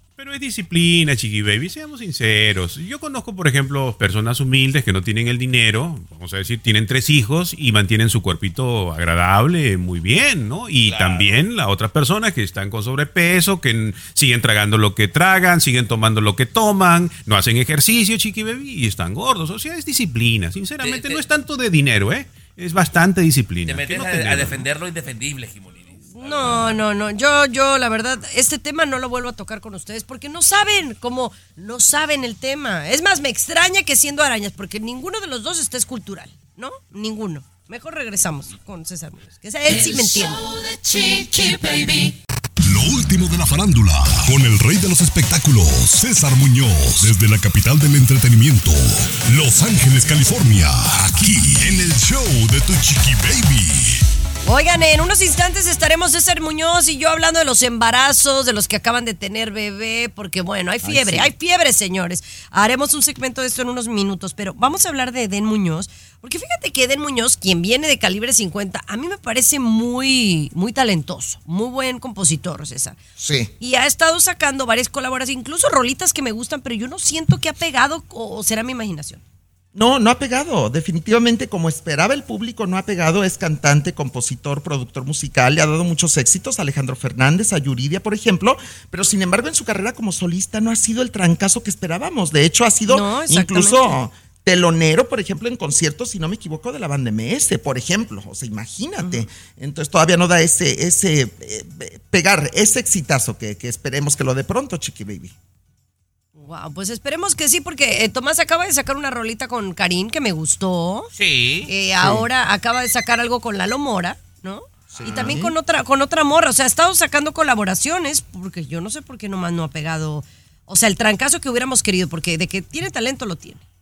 Pero es disciplina, chiqui baby, seamos sinceros. Yo conozco, por ejemplo, personas humildes que no tienen el dinero, vamos a decir, tienen tres hijos y mantienen su cuerpito agradable, muy bien, ¿no? Y también las otras personas que están con sobrepeso, que siguen tragando lo que tragan, siguen tomando lo que toman, no hacen ejercicio, chiqui baby, y están gordos. O sea, es disciplina. Sinceramente, no es tanto de dinero, ¿eh? Es bastante disciplina. Te metes no a, defender lo indefendible, Jimolini. No, no, no. Yo, yo, la verdad, este tema no lo vuelvo a tocar con ustedes porque no saben, como no saben el tema. Es más, me extraña que siendo arañas, porque ninguno de los dos está escultural, ¿no? Ninguno. Mejor regresamos con César Muñoz. Que sea él sí me entiende. Lo último de la farándula, con el rey de los espectáculos, César Muñoz, desde la capital del entretenimiento, Los Ángeles, California, aquí en el show de Tu Chiqui Baby. Oigan, en unos instantes estaremos César Muñoz y yo hablando de los embarazos, de los que acaban de tener bebé, porque bueno, hay fiebre, sí. hay fiebre, señores. Haremos un segmento de esto en unos minutos, pero vamos a hablar de Eden Muñoz, porque fíjate que Eden Muñoz, quien viene de calibre 50, a mí me parece muy, muy talentoso, muy buen compositor, César. Sí. Y ha estado sacando varias colaboraciones, incluso rolitas que me gustan, pero yo no siento que ha pegado o será mi imaginación. No, no ha pegado. Definitivamente, como esperaba el público, no ha pegado. Es cantante, compositor, productor musical. Le ha dado muchos éxitos a Alejandro Fernández, a Yuridia, por ejemplo. Pero sin embargo, en su carrera como solista no ha sido el trancazo que esperábamos. De hecho, ha sido No, incluso telonero, por ejemplo, en conciertos, si no me equivoco, de la banda MS, por ejemplo. O sea, imagínate. Entonces todavía no da ese, ese eh, pegar, ese exitazo que, que esperemos que lo dé pronto, Chiqui Baby. Wow, pues esperemos que sí, porque eh, Tomás acaba de sacar una rolita con Karim que me gustó. Sí. Eh, ahora acaba de sacar algo con Lalo Mora, ¿no? Y también con otra, con otra morra. O sea, ha estado sacando colaboraciones, porque yo no sé por qué nomás no ha pegado. O sea, el trancazo que hubiéramos querido, porque de que tiene talento lo tiene.